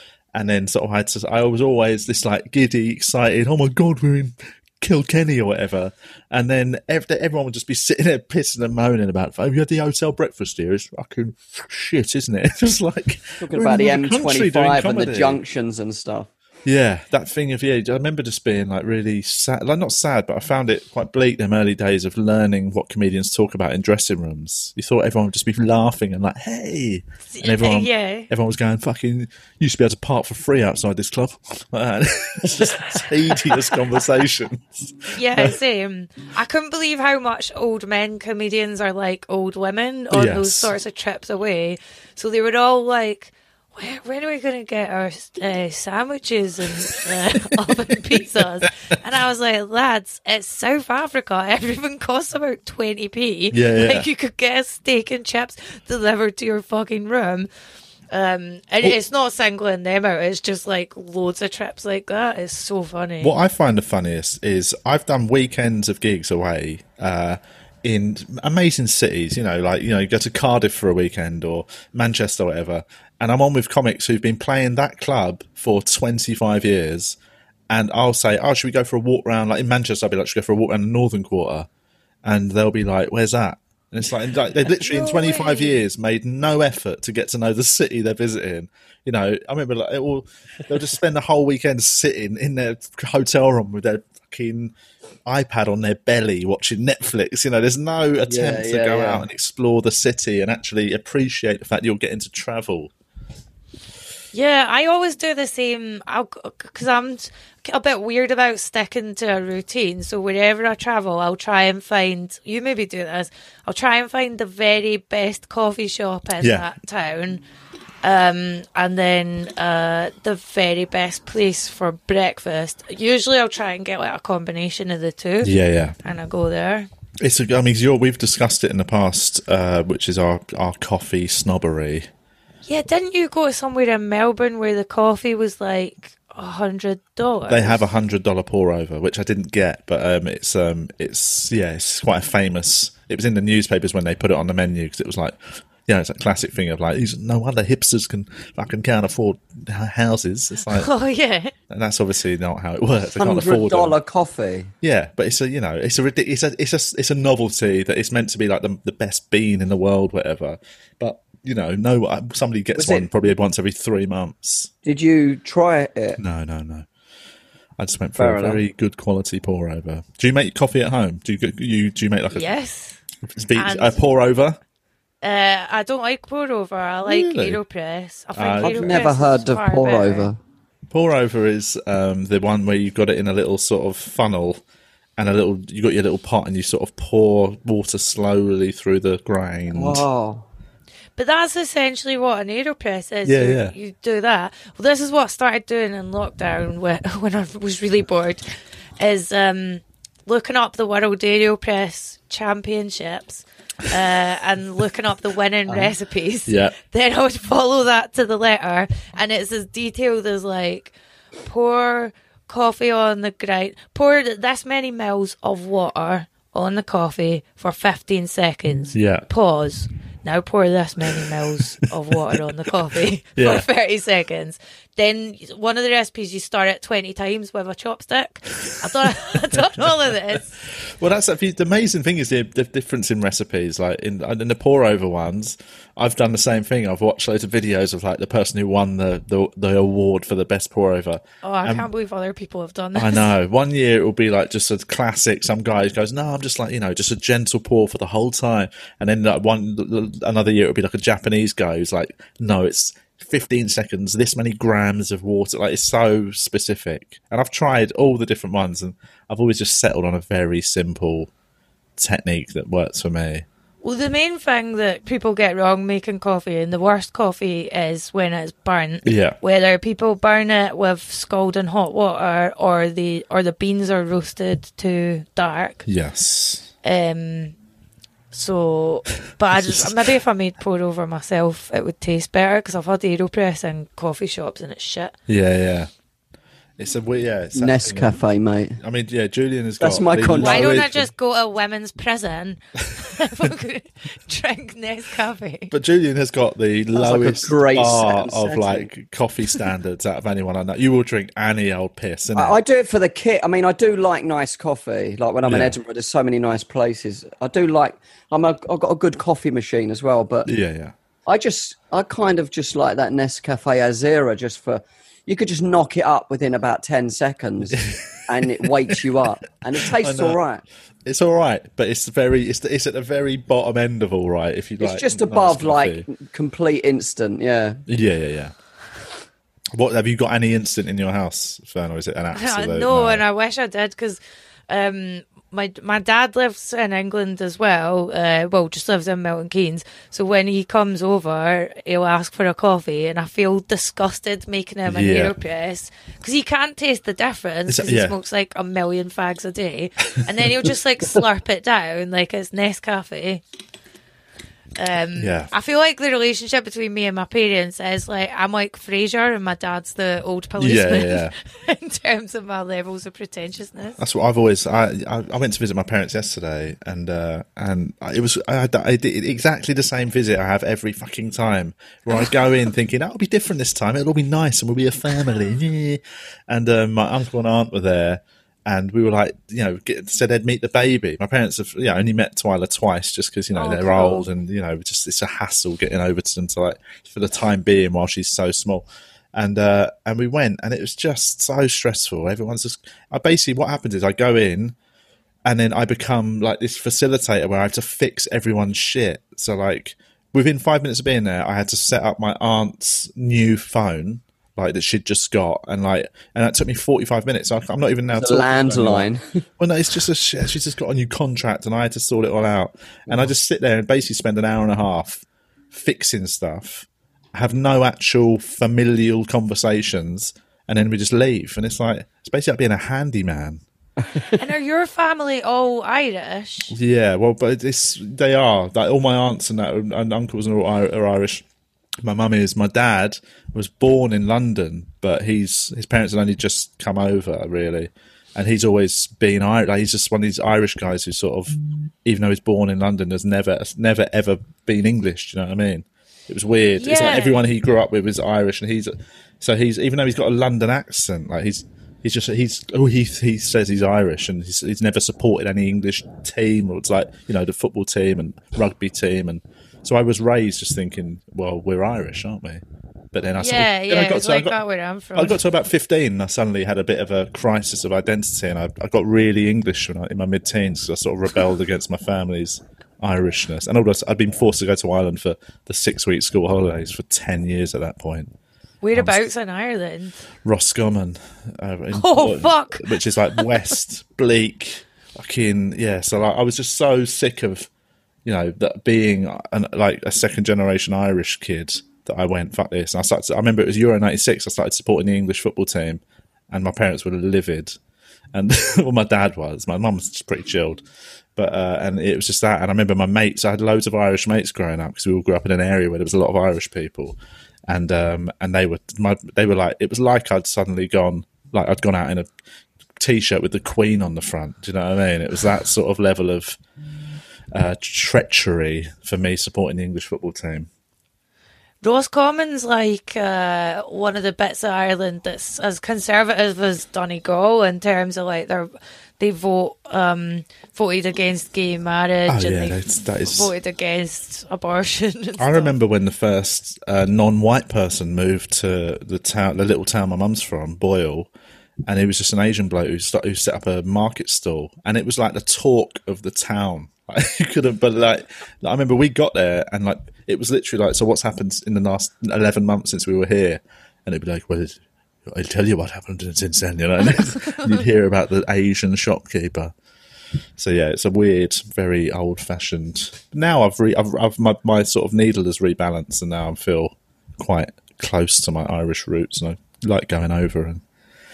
And then sort of I had to, I was always this like giddy, excited. Oh my god, we're in Kilkenny or whatever. And then ev- everyone would just be sitting there pissing and moaning about. Have you had the hotel breakfast here? It's fucking shit, isn't it? It's just like talking about the M25 and the junk. junctions and stuff. Yeah, that thing of yeah, I remember just being like really sad, like not sad, but I found it quite bleak. Them early days of learning what comedians talk about in dressing rooms. You thought everyone would just be laughing and like, "Hey," and everyone, Yeah. everyone was going, "Fucking, you used to be able to park for free outside this club." Like that. it's just tedious conversations. Yeah, same. I couldn't believe how much old men comedians are like old women on Yes. those sorts of trips away. So they were all like, where, when are we going to get our uh, sandwiches and uh, oven pizzas? And I was like, lads, it's South Africa. Everything costs about 20p. Yeah, yeah. Like, you could get a steak and chips delivered to your fucking room. Um, and it's not singling them out. It's just like loads of trips like that. It's so funny. What I find the funniest is I've done weekends of gigs away uh, in amazing cities. You know, like you know, you go to Cardiff for a weekend or Manchester, or whatever. And I'm on with comics who've been playing that club for 25 years. And I'll say, "Oh, should we go for a walk round?" Like in Manchester, I'll be like, "Should we go for a walk round the Northern Quarter?" And they'll be like, "Where's that?" And it's like, like they've literally in No 25 way. years made no effort to get to know the city they're visiting. You know, I remember like, it all, they'll just spend the whole weekend sitting in their hotel room with their fucking iPad on their belly watching Netflix. You know, there's no attempt to yeah, go yeah. out and explore the city and actually appreciate the fact you're getting to travel. Yeah, I always do the same. I'll because I'm a bit weird about sticking to a routine. So wherever I travel, I'll try and find. You maybe do this. I'll try and find the very best coffee shop in Yeah. that town, um, and then uh, the very best place for breakfast. Usually, I'll try and get like a combination of the two. yeah. and I go there. It's a, I mean, 'cause you're, we've discussed it in the past, uh, which is our, our coffee snobbery. Yeah, didn't you go somewhere in Melbourne where the coffee was like a hundred dollars? They have a hundred dollar pour over, which I didn't get, but um, it's um, it's yeah, it's quite a famous. It was in the newspapers when they put it on the menu because it was like, you know, it's a classic thing of like, these, no other hipsters can fucking can't afford h- houses. It's like, Oh yeah. and that's obviously not how it works. They can't Hundred afford them. dollar coffee. Yeah, but it's a you know it's a ridic- it's a it's a it's a novelty that it's meant to be like the the best bean in the world, whatever. But you know, no, I- somebody gets Was one it- probably once every three months. Did you try it? No, no, no. I just went for Fair a enough. very good quality pour over. Do you make coffee at home? Do you go- you do you make like a, Yes. be- and- a pour over? Uh, I don't like pour over. I like Really? Aeropress. I I've think Aeropress I've never is heard of far pour better. over. Pour over is um, the one where you've got it in a little sort of funnel and a little you got your little pot and you sort of pour water slowly through the grind. Wow. But that's essentially what an Aeropress is. Yeah, you, yeah. you do that. Well, this is what I started doing in lockdown wh- when I was really bored, is um, looking up the World Aeropress Championships uh, and looking up the winning recipes. Uh-huh. yeah. Then I would follow that to the letter, and it's as detailed as like pour coffee on the grind, pour this many mils of water on the coffee for 15 seconds. Yeah. Pause. Now pour this many mils of water on the coffee Yeah. for 30 seconds. Then one of the recipes you start it 20 times with a chopstick. I've done, I've done all of this. Well, that's the the amazing thing is the, the difference in recipes. Like in, in the pour over ones, I've done the same thing. I've watched loads of videos of like the person who won the the, the award for the best pour over. Oh, I And can't believe other people have done this. Um, I know. One year it will be like just a classic. Some guy goes, "No, I'm just like you know, just a gentle pour for the whole time." And then like one another year it will be like a Japanese guy who's like, "No, it's 15 seconds, this many grams of water." Like it's so specific. And I've tried all the different ones, and I've always just settled on a very simple technique that works for me. Well, the main thing that people get wrong making coffee, and the worst coffee is when it's burnt. Yeah. Whether people burn it with scalding hot water, or the or the beans are roasted too dark. Yes. Um. So, but I just maybe if I made pour over myself, it would taste better because I've had Aeropress in coffee shops and it's shit. Yeah, yeah. It's a weird. Yeah, it's that thing of- Nescafe, mate. I mean, yeah, Julian has That's got my the contract. Why I don't lowest- I just go to a women's prison? drink Nescafe. But Julian has got the like a lowest great bar set and of setting. like coffee standards out of anyone I know. You will drink any old piss, and I, I do it for the kit. I mean, I do like nice coffee. Like when I'm in Yeah. Edinburgh, there's so many nice places. I do like. I'm a. I've got a good coffee machine as well, but yeah, yeah, I just. I kind of just like that Nescafe Azera just for. you could just knock it up within about 10 seconds and it wakes you up and it tastes know. all right. It's all right, but it's very it's it's at the very bottom end of all right. If you It's like, just nice above coffee. like complete instant. Yeah. yeah, yeah, yeah. What have you got any instant in your house, Fern, or is it an absolute? Uh, no, and I wish I did because um, my my dad lives in England as well. Uh, well, just lives in Milton Keynes. So when he comes over, he'll ask for a coffee, and I feel disgusted making him an Yeah. earpiece because he can't taste the It's- difference 'cause he yeah. smokes like a million fags a day, and then he'll just like slurp it down like it's Nescafe. Um, Yeah. I feel like the relationship between me and my parents is like I'm like Fraser and my dad's the old yeah, policeman yeah, yeah. in terms of my levels of pretentiousness. That's what I've always. I, I I went to visit my parents yesterday, and uh, and I- it was I had that- I did exactly the same visit I have every fucking time, where I go in thinking that'll be different this time. It'll be nice, and we'll be a family. Yeah. and uh, my uncle and aunt were there, and we were like, you know, get, said they'd meet the baby. My parents have yeah only met Twyla twice, just because you know Oh, they're cool. old and you know just it's a hassle getting over to them to like for the time being while she's so small and uh, and we went, and it was just so stressful. Everyone's just. I basically what happens is I go in, and then I become like this facilitator where I have to fix everyone's shit. So like within five minutes of being there, I had to set up my aunt's new phone. Like that she'd just got, and like, and that took me forty five minutes. So I- I'm not even now. The talking to anyone. landline. Well, no, it's just a shit. She's just got a new contract, and I had to sort it all out. And I just sit there and basically spend an hour and a half fixing stuff, have no actual familial conversations, and then we just leave. And it's like it's basically like being a handyman. and are your family all Irish? Yeah, well, but it's they are like all my aunts and that and uncles are, all Ir- are Irish. My mum is. My dad was born in London, but he's his parents had only just come over really, and he's always been Irish. Like, he's just one of these Irish guys who sort of, even though he's born in London, has never never ever been English. Do you know what I mean? It was weird. It's Yeah. like everyone he grew up with is Irish, and he's so he's even though he's got a London accent, like he's he's just he's oh he he says he's Irish, and he's, he's never supported any English team or it's like you know the football team and rugby team, and so I was raised just thinking, well, we're Irish, aren't we? But then I sort of- Yeah, then yeah, I got it's to, I like got- that where I'm from. I got to about 15 and I suddenly had a bit of a crisis of identity and I, I got really English when I, in my mid teens because I sort of rebelled against my family's Irishness. And also, I'd been forced to go to Ireland for the six week school holidays for 10 years at that point. Whereabouts in Ireland? Roscommon. Uh, in- Oh, fuck. Which is like West, bleak, fucking, yeah. So like, I was just so sick of, you know, that being an, like a second generation Irish kid that I went, fuck this. And I started, to- I remember it was Euro 96. I started supporting the English football team and my parents were livid. And well, my dad was. My mum's just pretty chilled, but uh, and it was just that. And I remember my mates. I had loads of Irish mates growing up because we all grew up in an area where there was a lot of Irish people, and um, and they were my they were like it was like I'd suddenly gone like I'd gone out in a t-shirt with the Queen on the front. Do you know what I mean? It was that sort of level of uh, treachery for me supporting the English football team. Roscommon's like uh, one of the bits of Ireland that's as conservative as Donegal in terms of like their they vote um, voted against gay marriage Oh and yeah, they that's, that is. voted against abortion. and I stuff. remember when the first uh, non-white person moved to the town, the little town my mum's from, Boyle, and he was just an Asian bloke who, sta- who set up a market stall, and it was like the talk of the town. Like, you couldn't, but like, I remember we got there, and like, it was literally like, so what's happened in the last eleven months since we were here? And it'd be like, well. It, I'll tell you what happened since then, you know. And it's- you'd hear about the Asian shopkeeper. So yeah, it's a weird, very old-fashioned. Now I've re, I've, I've my, my sort of needle has rebalanced, and now I feel quite close to my Irish roots, and I like going over. And